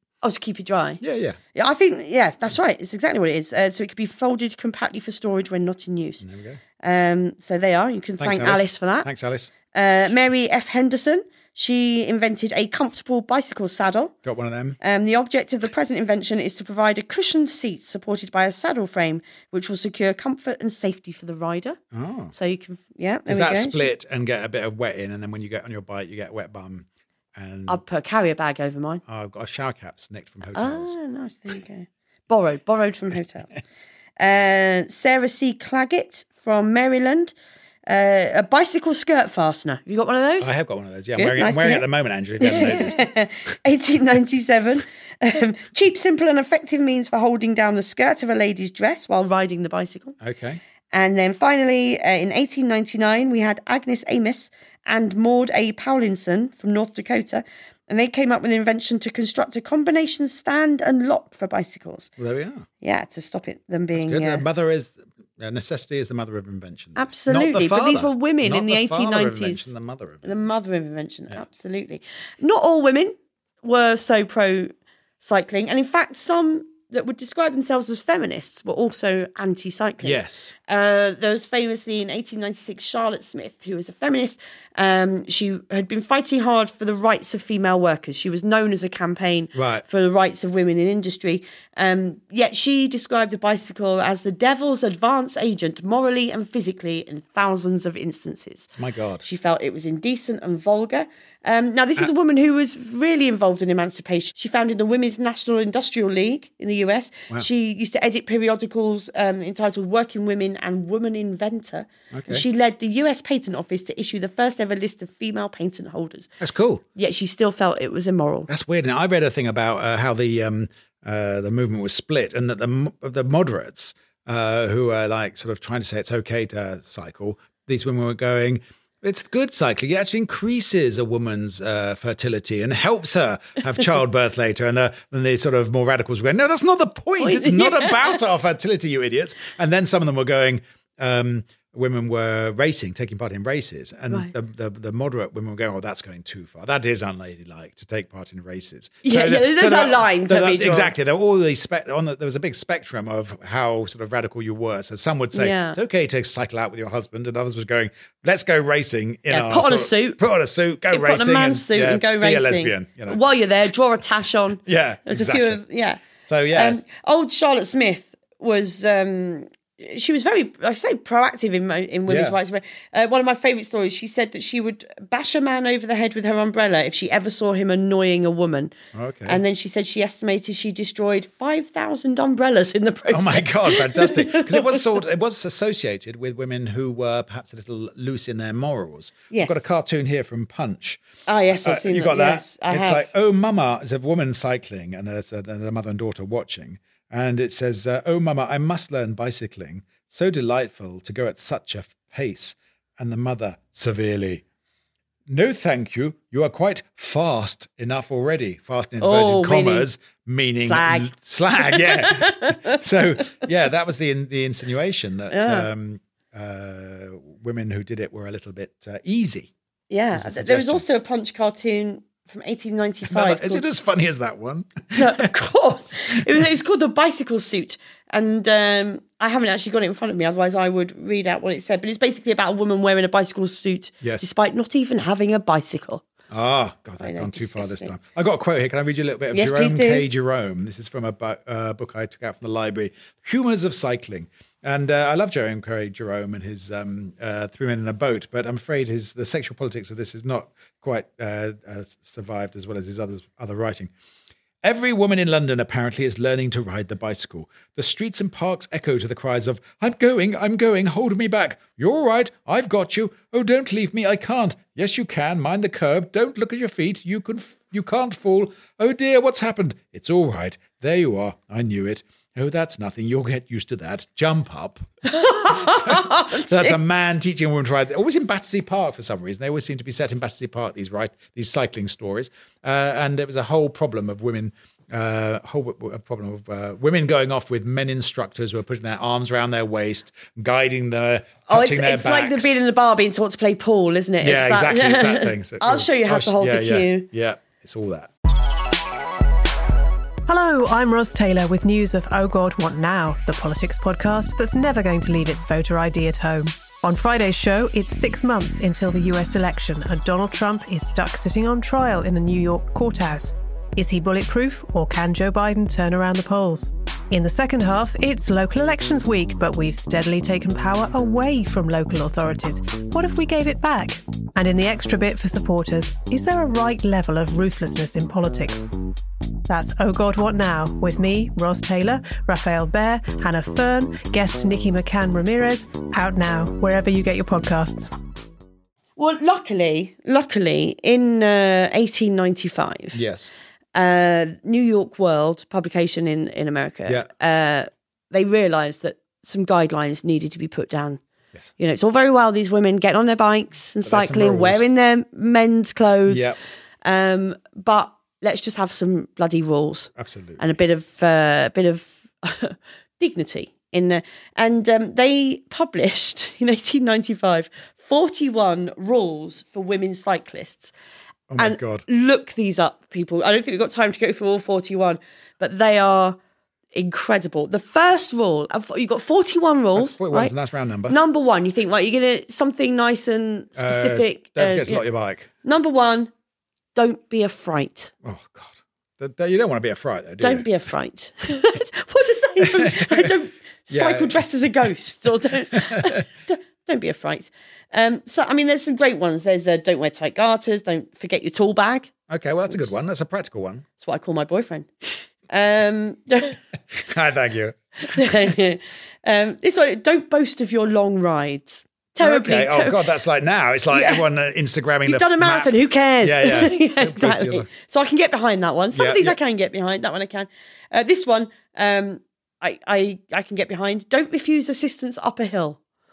Oh, to keep it dry. Yeah, yeah. Yeah, I think, yeah, that's right. It's exactly what it is. Uh, so it could be folded compactly for storage when not in use. There we go. Um, so they are. You can Thanks, thank Alice. for that. Thanks, Alice. Uh, Mary F. Henderson. She invented a comfortable bicycle saddle. Got one of them. Um, the object of the present invention is to provide a cushioned seat supported by a saddle frame, which will secure comfort and safety for the rider. Oh. So you can, yeah, there Does we that go. split and get a bit of wet in, and then when you get on your bike, you get a wet bum? And oh, I'll put a carrier bag over mine. I've got shower caps nicked from hotels. Ah, nice. There you go. Borrowed, borrowed from hotel. uh, Sarah C. Claggett from Maryland. Uh, a bicycle skirt fastener. Have you got one of those? I have got one of those. Yeah, Good, I'm wearing, it- I'm nice to wearing it hear. at the moment, Andrew. If you haven't noticed. 1897. Um, cheap, simple, and effective means for holding down the skirt of a lady's dress while riding the bicycle. Okay. And then finally, uh, in 1899, we had Agnes Amos and Maud A. Paulinson from North Dakota. And they came up with an invention to construct a combination stand and lock for bicycles. Well, there we are. Yeah, to stop it them being. Good. uh, The mother is uh, necessity is the mother of invention. Not the Absolutely, but these father. were women Not in the father of 1890s. invention, The mother of the mother of invention. Absolutely. Not all women were so pro cycling. And in fact, some that would describe themselves as feminists were also anti cycling. yes. Uh, there was famously in 1896 Charlotte Smith, who was a feminist. Um, she had been fighting hard for the rights of female workers. She was known as a campaign Right. for the rights of women in industry. Um, yet she described the bicycle as the devil's advance agent, morally and physically, in thousands of instances. My God. She felt it was indecent and vulgar. Um, now, this is a woman who was really involved in emancipation. She founded the Women's National Industrial League in the US. She used to edit periodicals um, entitled Working Women and Woman Inventor. Okay. And she led the US Patent Office to issue the first ever list of female patent holders. That's cool. Yet she still felt it was immoral. That's weird. Now I read a thing about uh, how the um, uh, the movement was split, and that the mo- the moderates uh, who are like sort of trying to say it's okay to cycle, these women were going. It's good cycling. It actually increases a woman's uh, fertility and helps her have childbirth later. And the and the sort of more radicals were going, no, that's not the point. It's not about our fertility, you idiots. And then some of them were going, um, women were racing, taking part in races, and Right. the, the the moderate women were going, "Oh, that's going too far. That is unladylike to take part in races." Yeah, yeah, there- there's a there- line to there- be drawn. Exactly, there were all these spe- on the, there was a big spectrum of how sort of radical you were. So some would say Yeah. it's okay to cycle out with your husband, and others was going, "Let's go racing in Yeah, our put on a sort of- suit. put on a suit, go Put racing, on a man's suit yeah, and go be racing. a lesbian." You know? While you're there, draw a tash on. Yeah, There's exactly. a few of yeah. So yeah, Um, old Charlotte Smith was um, she was very I say proactive in mo- in women's Yeah. rights. but, Uh, one of my favourite stories. She said that she would bash a man over the head with her umbrella if she ever saw him annoying a woman. Okay. And then she said she estimated she destroyed five thousand umbrellas in the process. Oh my god, fantastic! Because it was sort, it was associated with women who were perhaps a little loose in their morals. Yes. I've got a cartoon here from Punch. Ah yes, Uh, I've seen you that. got that? Yes, I it's have. like, oh mama, it's a woman cycling, and there's a, there's a mother and daughter watching, and it says, uh, oh mama, I must learn bicycling. So delightful to go at such a pace, and the mother severely. No, thank you. You are quite fast enough already. Fast in inverted Oh, meaning- commas, meaning Slag. l- slag. Yeah, so yeah, that was the in, the insinuation that Yeah. um, uh, women who did it were a little bit uh, easy. yeah, a there was suggestion. also a Punch cartoon from 1895. Another- is called- it as funny as that one? No, of course. It was, it was called the bicycle suit, and um, I haven't actually got it in front of me. Otherwise, I would read out what it said. But it's basically about a woman wearing a bicycle suit, Yes. despite not even having a bicycle. Ah, God, they've know, gone too far this time. disgusting. I got a quote here. Can I read you a little bit of Yes, please Jerome K. do. Jerome? This is from a bu- uh, book I took out from the library, Humors of Cycling. And uh, I love Jerome K. Jerome and his um, uh, Three Men in a Boat, but I'm afraid his the sexual politics of this is not quite uh, uh, survived as well as his others, other writing. Every woman in London apparently is learning to ride the bicycle. The streets and parks echo to the cries of, I'm going, I'm going, hold me back. You're all right, I've got you. Oh, don't leave me, I can't. Yes, you can, mind the curb, don't look at your feet, you, can, you can't fall. Oh dear, what's happened? It's all right, there you are, I knew it. Oh, that's nothing, you'll get used to that. Jump up. So that's a man teaching a woman to ride. Always in Battersea Park for some reason. They always seem to be set in Battersea Park. These right, these cycling stories, uh, and it was a whole problem of women, uh, whole w- w- problem of uh, women going off with men instructors who are putting their arms around their waist, guiding the, Oh, it's, touching their it's like the backs. being in a bar being taught to play pool, isn't it? yeah, It's that- exactly. It's that thing. So- I'll show you how I'll to sh- hold the yeah, yeah, cue. Yeah, it's all that. Hello, I'm Ros Taylor with news of Oh God, What Now, the politics podcast that's never going to leave its voter ID at home. On Friday's show, it's six months until the US election, and Donald Trump is stuck sitting on trial in a New York courthouse. Is he bulletproof, or can Joe Biden turn around the polls? In the second half, it's local elections week, but we've steadily taken power away from local authorities. What if we gave it back? And in the extra bit for supporters, is there a right level of ruthlessness in politics? That's Oh God, What Now? with me, Ros Taylor, Raphael Bear, Hannah Fern, guest Nikki McCann Ramirez. Out now, wherever you get your podcasts. Well, luckily, luckily, in uh, 1895, Yes. uh, New York World publication in in America, uh, they realised that some guidelines needed to be put down. Yes. You know, it's all very well these women getting on their bikes and But that's some cycling, rules. wearing their men's clothes, Yep. um, but let's just have some bloody rules Absolutely. and a bit of uh, a bit of dignity in there. And um, they published in 1895 41 rules for women cyclists. Oh my and god. Look these up, people. I don't think we've got time to go through all 41, but they are incredible. The first rule, I've- you've got 41 rules. Well, right? it's a nice round number. Number one, you think, right, you're going to something nice and Uh, specific. don't uh, forget to yeah. lock your bike. Number one, don't be a fright. Oh god. Th- th- You don't want to be a fright, though, do you? Don't be a fright. what does that even? I don't Yeah. cycle dressed as a ghost, or don't don't, don't be a fright. Um, so I mean, there's some great ones. There's uh, don't wear tight garters. Don't forget your tool bag. Okay, well, that's a good one. That's a practical one. That's what I call my boyfriend. Um, Ah, Thank you. um, this one, don't boast of your long rides. Terribly. Okay. Oh terribly- god, that's like now. It's like Yeah. everyone uh, Instagramming. You've the done a map. marathon. Who cares? Yeah, yeah. Don't boast of exactly. your- So I can get behind that one. Some Yeah, of these I yeah. can get behind. That one I can. Uh, this one, um, I, I I can get behind. Don't refuse assistance up a hill.